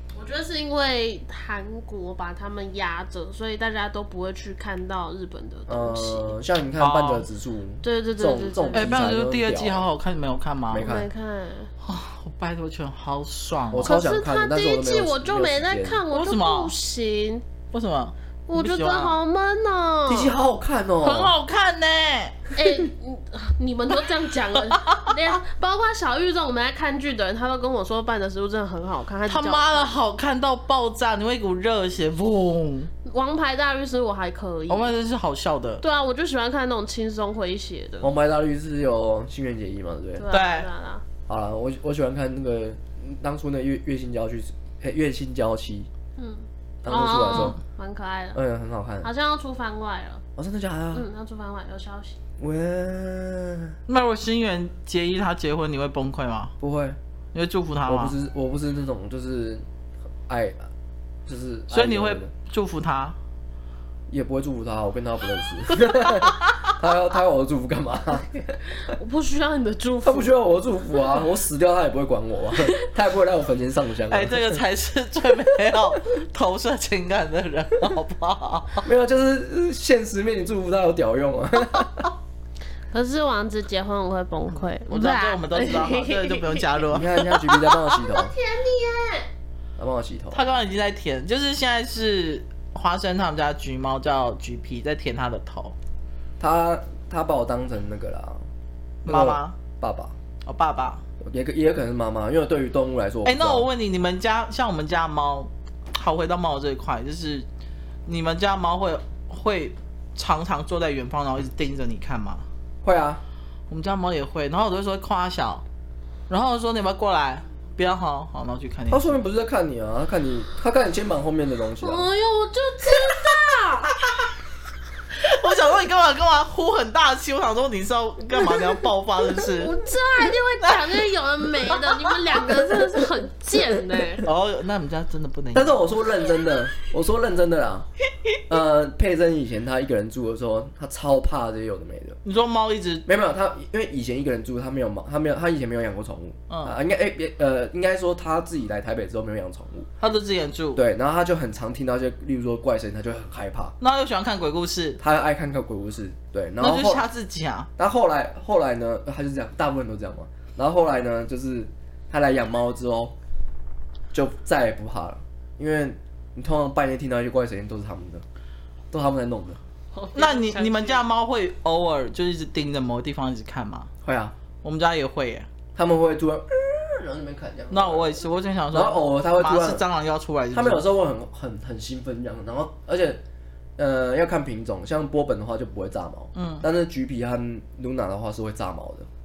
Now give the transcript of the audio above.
我觉得是因为韩国把他们压着，所以大家都不会去看到日本的东西。呃，像你看哦《半泽直树》对对这对种对这种对，哎、题半材泽都第二很季屌好好看，你们有看吗？没看没看。我拜托拳好 爽、我哦！超可想是看的他但是第一我都季我就没有没时间在看，我为就什么不行，为什么？我你觉不喜得欢啊好闷哦、第七好好看哦、很好看呢、哎、嗯你 们都这样讲了， 连包括小玉这种我们在看剧的人，他都跟我说《半的食物》真的很好看。他他叫妈的好看到爆炸，你会一股热血，嗡！王牌大律师》我还可以我，们真是好笑的。对啊，我就喜欢看那种轻松诙谐的。王牌大律师有新垣结衣嘛，对不对对？啊对对啊好了，我我喜欢看那个嗯当初那月月薪娇妻，欸月薪娇妻，嗯，当初出来的时候哦，蛮可爱的，嗯，很好看。好像要出番外了，哦，真的假的？嗯，要出番外有消息。喂，那如果新垣结衣她结婚，你会崩溃吗？不会，你会祝福她我吗不？是我不是那种就是爱，就是爱所以你人会的祝福她？也不会祝福他，我跟他不认识， 他要他要我的祝福干嘛？我不需要你的祝他不福，需要我的祝福啊，我死掉他也不会管我啊，他也不会来我坟前上香、啊。哎、这个才是最没有投射情感的人，好不好？没有，就是呃现实面你祝福他有屌用啊？ 可是王子结婚我会崩溃。啊我知道，这我们都知 道，好这个就不用加入你。看，你看，橘皮在帮我洗头，他甜你耶！帮我洗头。他刚刚已经在舔，就是现在是花生他们家的橘猫叫橘皮在舔他的头，他他把我当成那个啦，那妈个妈，爸爸，哦爸爸。也可也有可能是妈妈，因为对于动物来说，哎、不知那道我问你，你们家像我们家猫，好回到猫这一块，就是你们家猫会会常常坐在远方，然后一直盯着你看吗？会啊，我们家猫也会，然后我都会说夸小，然后说你们过来，不要好好，然后去看你他。说明不是在看你啊，他看你，哎嗯他看你肩膀后面的东西啊。哎呦，我就知道， 我想说后你干嘛干嘛呼很大气？我想说你是要干嘛？你要爆发是我不 是？这一定会讲这些有的没的，你们两个真的是很贱呢、欸哦，那我们家真的不能。但是我说认真的，我说认真的啦。呃，佩珍以前她一个人住的时候，她超怕这些有的没的。你说猫一直没有没有，她因为以前一个人住，她没有猫，她没有，她以前没有养过宠物。嗯啊，应该哎别呃，应该说她自己来台北之后没有养宠物。它都自己人住，对，然后她就很常听到一些，例如说怪声，她就会很害怕。那又喜欢看鬼故事，她爱看看鬼故事，对，然后那就后是他自己 啊。但后来后来呢，他就这样，大部分都这样嘛。然后后来呢，就是他来养猫之后，就再也不怕了，因为你通常半夜听到一些怪声音都是他们的，都是他们在弄的。那你你们家的猫会偶尔就一直盯着某个地方一直看吗？会啊，我们家也会耶。他们会突然，呃然后那边看这样。那我也是，我正想说，然后偶尔它会马突然是蟑螂要出来是不他是，们有时候会很很很兴奋这样，然后而且呃要看品种，像波本的话就不会炸毛，嗯，但是橘皮和露娜的话是会炸毛的，